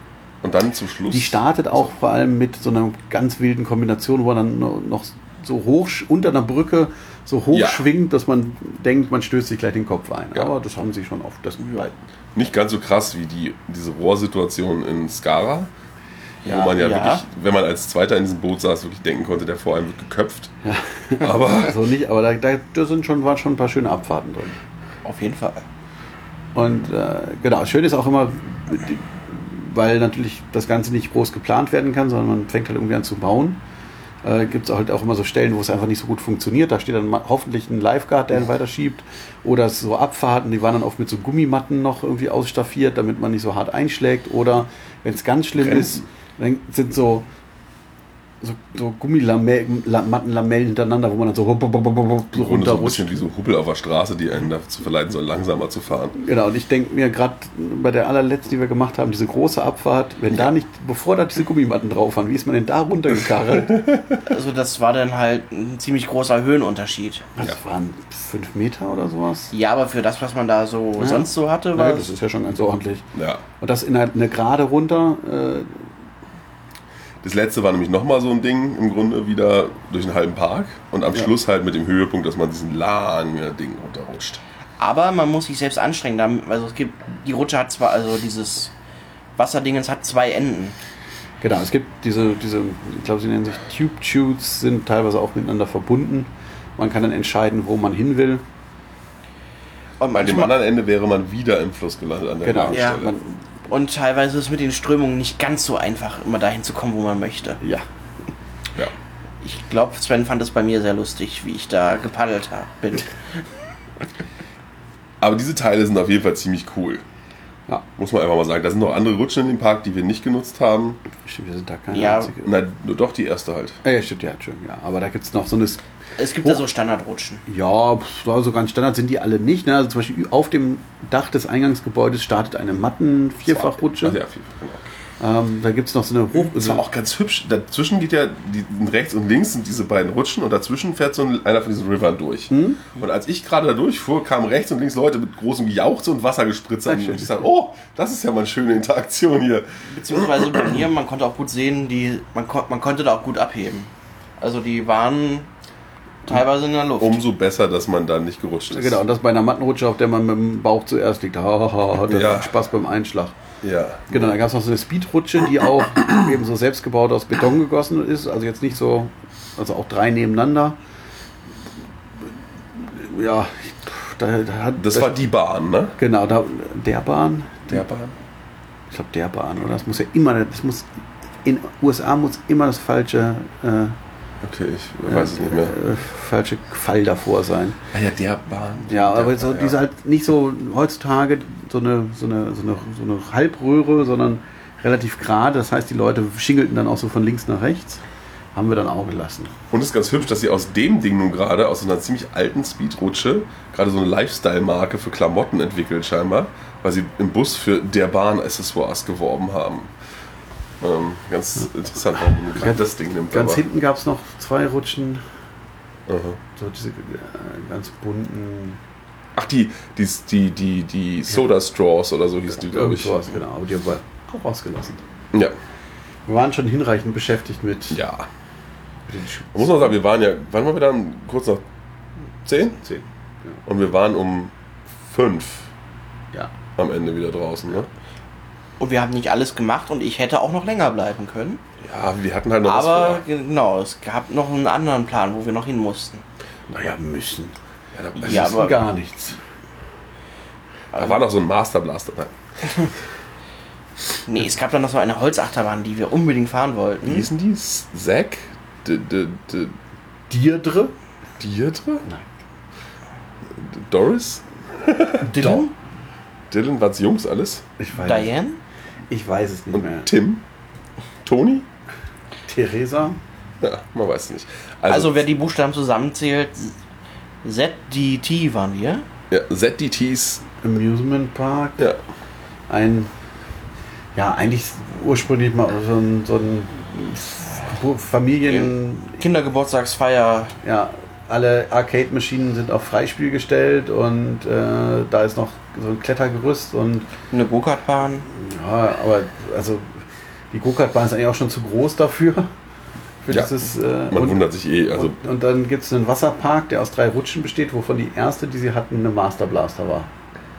und dann zum Schluss. Die startet auch vor allem mit so einer ganz wilden Kombination, wo man dann no- noch so hoch sch- unter einer Brücke so hoch Ja. schwingt, dass man denkt, man stößt sich gleich den Kopf ein. Ja. Aber das haben sie schon oft. Das Nicht ganz so krass wie die, diese Rohrsituation in Skara. Ja, wo man ja, ja. wirklich, wenn man als Zweiter in diesem Boot saß, wirklich denken konnte, der vor einem wird geköpft. Aber also nicht, aber da, da, da sind schon, waren schon ein paar schöne Abfahrten drin. Auf jeden Fall. Und äh, genau, schön ist auch immer, die- weil natürlich das Ganze nicht groß geplant werden kann, sondern man fängt halt irgendwie an zu bauen. äh, gibt es halt auch immer so Stellen, wo es einfach nicht so gut funktioniert. Da steht dann ma- hoffentlich ein Lifeguard, der ihn weiterschiebt. Oder so Abfahrten, die waren dann oft mit so Gummimatten noch irgendwie ausstaffiert, damit man nicht so hart einschlägt. Oder wenn es ganz schlimm Grenzen. ist, dann sind so, so, so Gummimattenlamellen hintereinander, wo man dann so, hup, hup, hup, hup, Im hup, so Grunde so ein runterrutscht. bisschen wie so ein Hubbel auf der Straße, die einen dazu verleiten soll, langsamer zu fahren. Genau, und ich denke mir gerade bei der allerletzten, die wir gemacht haben, diese große Abfahrt, wenn da nicht, bevor da diese Gummimatten drauf waren, wie ist man denn da runtergekarrt? Also das war dann halt ein ziemlich großer Höhenunterschied. Das waren fünf Meter oder sowas. Ja, aber für das, was man da so Ja. sonst so hatte, war Naja, das ist ja schon ganz ordentlich. Ja. Und das in eine, eine Gerade runter, äh, Das letzte war nämlich nochmal so ein Ding, im Grunde wieder durch einen halben Park und am Ja. Schluss halt mit dem Höhepunkt, dass man diesen langen Ding runterrutscht. Aber man muss sich selbst anstrengen. da- Also es gibt, die Rutsche hat zwar, also dieses Wasserdingens hat zwei Enden. äh, genau, es gibt diese, diese, ich glaube, sie nennen sich Tube Chutes, sind teilweise auch miteinander verbunden. Man kann dann entscheiden, wo man hin will. Und, An dem manchmal- anderen Ende wäre man wieder im Fluss gelandet an der Genau. Stelle. Ja. Man, und teilweise ist mit den Strömungen nicht ganz so einfach, immer dahin zu kommen, wo man möchte. ja. Ja. Ich glaube, Sven fand es bei mir sehr lustig, wie ich da gepaddelt hab, bin. Aber diese Teile sind auf jeden Fall ziemlich cool. Ja, Muss man einfach mal sagen. Da sind noch andere Rutschen in dem Park, die wir nicht genutzt haben. stimmt, wir sind da keine Ja. einzige. Na, nur doch die erste halt. Ah, Ja, stimmt, ja, schön, ja. Aber da gibt es noch so eine Es gibt ja so Standardrutschen. Ja, pf, also ganz Standard sind die alle nicht. Ne? Also zum Beispiel auf dem Dach des Eingangsgebäudes startet eine Ach Matten-Vierfachrutsche. ja, vielfach, genau. Ähm, da gibt es noch so eine Hoch... Das war auch ganz hübsch. Dazwischen geht ja die, rechts und links sind diese beiden Rutschen und dazwischen fährt so ein, einer von diesen Rivern durch. Hm? Und als ich gerade da durchfuhr, kamen rechts und links Leute mit großem Jauchze und Wassergespritzer. Und schön. ich sage, oh, das ist ja mal eine schöne Interaktion hier. Beziehungsweise bei mir, man konnte auch gut sehen, die, man, kon man konnte da auch gut abheben. Also die waren teilweise in der Luft. Umso besser, dass man da nicht gerutscht ist. genau, und das bei einer Mattenrutsche, auf der man mit dem Bauch zuerst liegt. Ha, ha, ha, ha, das Ja. macht Spaß beim Einschlag. Ja. Genau, da gab es noch so eine Speedrutsche, die auch eben so selbstgebaut aus Beton gegossen ist. Also jetzt nicht so... Also auch drei nebeneinander. Ja, ich- da, da hat... Das war die Bahn, ne? Genau, da, der Bahn... Der Bahn. ich glaube, der Bahn, oder? Das muss ja immer, das muss, in USA muss immer das falsche, äh, Okay, ich weiß es nicht mehr. äh, falsche Fall davor sein. Ah ja, der Bahn. Ja, Der aber so, Bahn, diese ja. halt nicht so heutzutage so eine, so eine, so eine, so eine Halbröhre, sondern relativ gerade. Das heißt, die Leute schingelten dann auch so von links nach rechts. Haben wir dann auch gelassen. Und es ist ganz hübsch, dass sie aus dem Ding nun gerade, aus einer ziemlich alten Speedrutsche, gerade so eine Lifestyle-Marke für Klamotten entwickelt scheinbar, weil sie im Bus für der Bahn Accessoires geworben haben. Ähm, ganz interessant, warum man gerade das Ding nimmt. Ganz aber- hinten gab es noch zwei Rutschen, Aha. so diese äh, ganz bunten. Ach, die, die, die, die, die Soda Straws oder so hießen die, glaube ich. Irgendwas, genau. Aber die haben wir auch ausgelassen. Ja, Wir waren schon hinreichend beschäftigt mit, ja. mit den Schu- Man muss noch sagen, wir waren ja, wann waren wir dann? Kurz nach 10? Zehn. Und wir waren um 5 Ja. am Ende wieder draußen, ne? Und wir haben nicht alles gemacht und ich hätte auch noch länger bleiben können. Ja, wir hatten halt noch was Aber vor. genau, es gab noch einen anderen Plan, wo wir noch hin mussten. Naja, müssen. Ja, da- Ja, müssen aber- gar nichts. Da war noch so ein Master Blaster. Nein. Nee, es gab dann noch so eine Holzachterbahn, die wir unbedingt fahren Hm? Wie wollten. hießen die? Zack? D -d -d Dierdre? Deirdre? Nein. Doris? Dylan? Dylan, was Jungs alles? Ich weiß, Diane? ich weiß es nicht Und mehr. Tim? Toni? Theresa? Ja, man weiß es nicht. Also wer die Buchstaben zusammenzählt, ZDT waren wir. Ja, ZDTs. Amusement Park? Ja. Ein. Ja, eigentlich ursprünglich mal so ein, so ein Familien. Kindergeburtstagsfeier. Ja, alle Arcade-Maschinen sind auf Freispiel gestellt und äh, da ist noch so ein Klettergerüst und Eine Go-Kart-Bahn. Ja, aber also die Go-Kart-Bahn ist eigentlich auch schon zu groß dafür. Für Ja, dieses, äh, Man und, wundert sich eh. Also, und, und dann gibt es einen Wasserpark, der aus drei Rutschen besteht, wovon die erste, die sie hatten, eine Master Blaster war.